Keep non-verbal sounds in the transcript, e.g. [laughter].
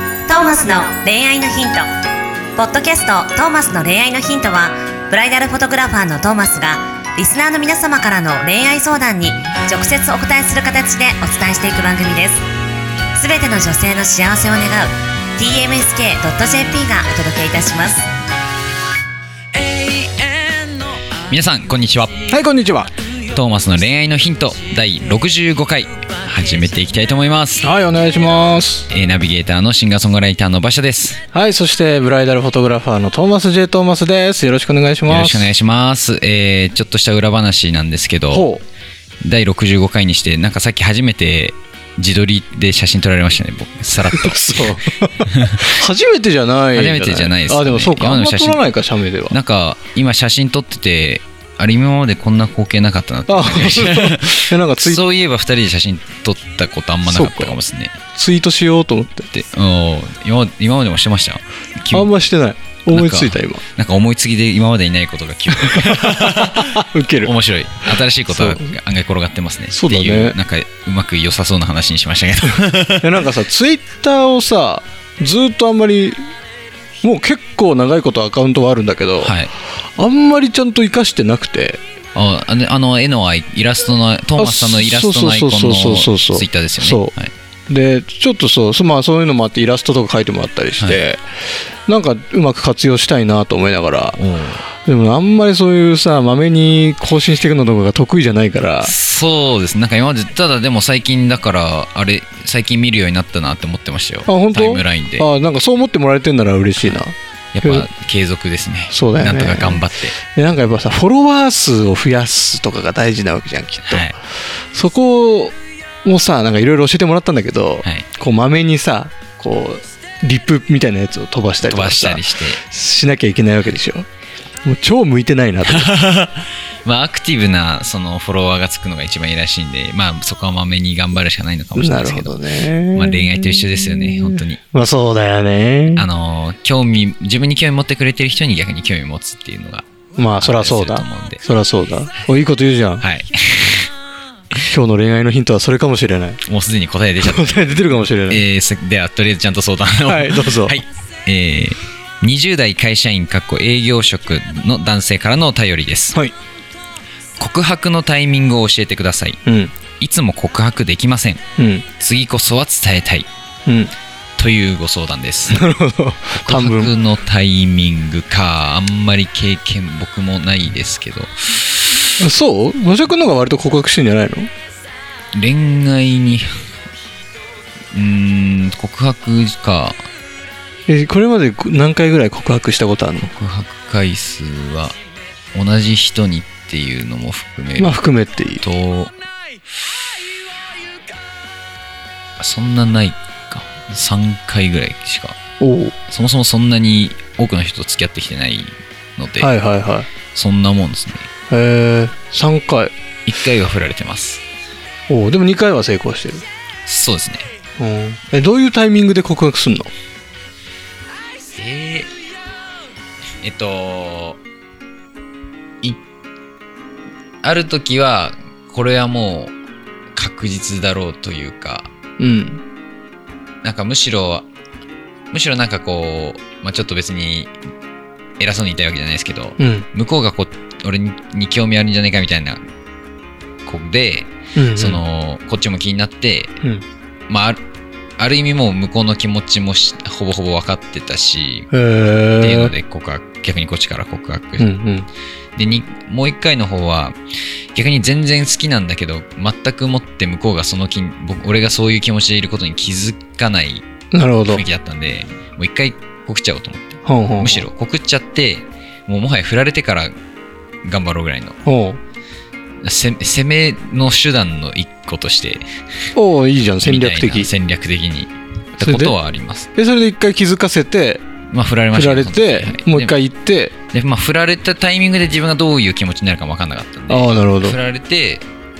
マスの恋愛のヒント」ポッドキャスト「トーマスの恋愛のヒントは」ブライダルフォトグラファーのトーマスがリスナーの皆様からの恋愛相談に直接お答えする形でお伝えしていく番組ですすべての女性の幸せを願う tmsk.jp がお届けいたします皆さんこんにちははいこんにちはトーマスの恋愛のヒント第65回始めていきたいと思います、はいお願いしますえーナビゲーターのシンガーソングライターの馬車ですはいそしてブライダルフォトグラファーのトーマス J トーマスですよろしくお願いしますよろしくお願いしします、えーちょっとした裏話なんですけどほう第65回にしてなんかさっき初めて自撮りで写真撮られましたね僕さらっと [laughs] そう [laughs] 初めてじゃない初めてじゃないですよねあでもそうかあ今んのま写撮真らないか写メではなんか今写真撮っててあれ今までこんな光景なかったなってあ [laughs] いやなんかツイそういえば2人で写真撮ったことあんまなかったかもしれないツイートしようと思ってでお今ま今までもしてました急あんましてない思いついた今なんか思いつきで今までいないことが急にウケる [laughs] 面白い新しいことは案外転がってますねそうだねっていうなんかうまく良さそうな話にしました [laughs] けどいやなんかさツイッターをさずーっとあんまりもう結構長いことアカウントはあるんだけど、はいあんまりちゃんと活かしてなくてああのあの絵のアイイラストのトーマスさんのイラストのアイコンのツイそうそうそうそうそうッターですよねそうはいでちょっとそうそ,、まあ、そういうのもあってイラストとか書いてもらったりして、なんかうまく活用したいなと思いながらでもあんまりそういうさまめに更新していくのとかが得意じゃないからそうですなんか今までただでも最近だからあれ最近見るようになったなって思ってましたよあ本当タイムラインでやあなんかそう思ってもらえてんなら嬉しいなっぱ継続ですねそうだよねなんとか頑張ってでなんかやっぱさフォロワー数を増やすとかが大事なわけじゃんきっと、はいそこもさなんかいろいろ教えてもらったんだけど、はいこうまめにさこうリップみたいなやつを飛ばしたり飛とかばしさたりしてしなきゃいけないわけでしょもう超向いてないなと思ってまあ、アクティブなそのフォロワーがつくのが一番いいらしいんで、まあ、そこはまめに頑張るしかないのかもしれなないでるすけほどどねまあ、恋愛と一緒ですよね本当にまあそうだよねあのー興味自分に興味持ってくれてる人に逆に興味持つっていうのがまあそらそうだあったりすると思うんでそらそうだおいいこと言うじゃんはい [laughs] 今日の恋愛のヒントはそれかもしれないもうすでに答え [laughs] 出ちゃった、答え出てるかもしれないえーすではとりあえずちゃんと相談 [laughs] をはいどうぞはいえー20代会社員かっこ営業職の男性からのお便りですはい告白のタイミングを教えてくださいうんいつも告白できませんうん次こそは伝えたいうんというご相談ですなるほど [laughs] 半告分白のタイミングかあんまり経験僕もないですけどそう野く君の方が割と告白してんじゃないの恋愛にうーん告白かえこれまで何回ぐらい告白したことあるの告白回数は同じ人にっていうのも含めるまあ含めていいと、そんなないか3回ぐらいしかおおそもそもそんなに多くの人と付き合ってきてないので、はいはいはいそんなもんですねえー、3回1回は振られてますおおでも2回は成功してるそうですねうんえどういうタイミングで告白すんのえー、えっといある時はこれはもう確実だろうというかうんなんかむしろむしろなんかこう、まあ、ちょっと別に偉そうに言いたいわけじゃないですけどうん向こうがこう俺にに興味あるんじゃないかみたいな子で、うんそのこっちも気になって、うんまああるある意味もう向こうの気持ちもしほぼほぼ分かってたしへえっていうので告白逆にこっちから告白、うんうんでにもう一回の方は逆に全然好きなんだけど全くもって向こうがその気に僕俺がそういう気持ちでいることに気づかないなるほど雰囲気だったんでもう一回告っちゃおうと思ってほんほんむしろ告っちゃってもうもはや振られてから頑張ろうぐらいのほうせ攻めの手段の一個としておおいいじゃん戦略みたい的な戦略的にっそてれでことはありますえそれで一回気づかせてまあ振られまし振たらねれてその時はいもう一回行ってでまあ、振られたタイミングで自分がどういう気持ちになるかも分かんなかったんでああなるほど振られて